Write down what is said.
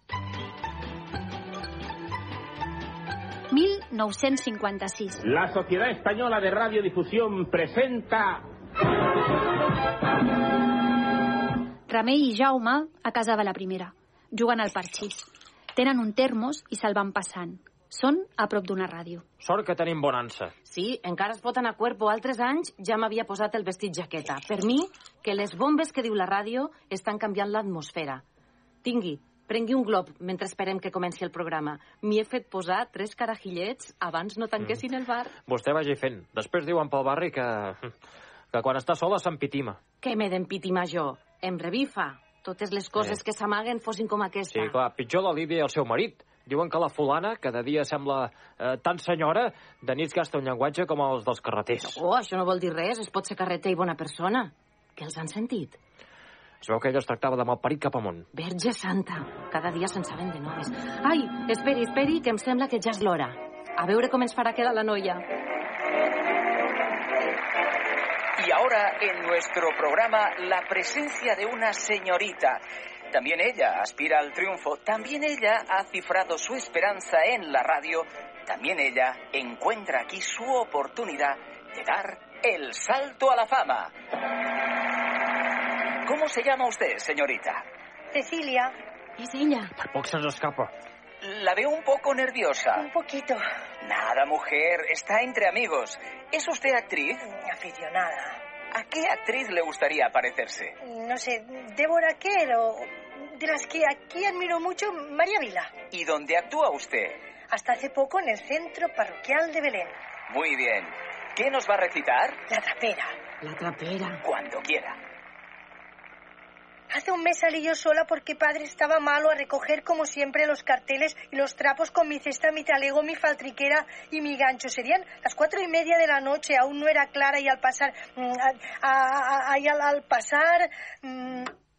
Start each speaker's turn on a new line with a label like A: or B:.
A: Mil 1956.
B: La Sociedad Española de Radiodifusión presenta
A: Remei i Jaume a casa de la primera. Juguen al parxís. Tenen un termos i se'l van passant. Són a prop d'una ràdio.
C: Sort que tenim bonança.
D: Sí, encara es pot anar a cuerpo. Altres anys ja m'havia posat el vestit jaqueta. Per mi, que les bombes que diu la ràdio estan canviant l'atmosfera. Tingui, prengui un glob mentre esperem que comenci el programa. M'hi he fet posar tres carajillets abans no tanquessin
C: Mm.
D: el bar.
C: Vostè vagi fent. Després diuen pel barri que... que quan està sola s'empitima.
D: Que m'he d'empitimar jo? Em revifa. Totes les coses
C: Eh.
D: que s'amaguen fossin com aquesta.
C: Sí, clar, pitjor la Lídia i el seu marit. Diuen que la fulana, que de dia sembla eh, tan senyora, de nits gasta un llenguatge com els dels carreters.
D: Oh, això no vol dir res. Es pot ser carreter i bona persona. Que els han sentit?
C: Es veu que ella es tractava de malparit cap amunt.
D: Verge Santa, cada dia se'n saben de noves. Ai, esperi, esperi, que em sembla que ja és l'hora. A veure com ens farà quedar la noia.
E: Y ahora en nuestro programa la presencia de una señorita. También ella aspira al triunfo, también ella ha cifrado su esperanza en la radio, también ella encuentra aquí su oportunidad de dar el salto a la fama. ¿Cómo se llama usted, señorita?
F: Cecília,
D: És ella.
C: Per poc se'ns escapa.
E: La veo un poco nerviosa.
F: poquito.
E: Nada, mujer, está entre amigos. ¿Es usted actriz?
F: Mm, Aficionada.
E: ¿A qué actriz le gustaría parecerse?
F: No sé, Débora Kerr o... De las que aquí admiro mucho, María Vila.
E: ¿Y dónde actúa usted?
F: Hasta hace poco en el centro parroquial de Belén.
E: Muy bien. ¿Qué nos va a recitar?
F: La trapera.
D: La trapera.
E: Cuando quiera.
F: Hace un mes salí yo sola porque padre estaba malo a recoger como siempre los carteles y los trapos con mi cesta, mi talego, mi faltriquera y mi gancho. Serían las cuatro y media de la noche, aún no era clara y al pasar, mm, a- a- a- y al, al pasar, mm,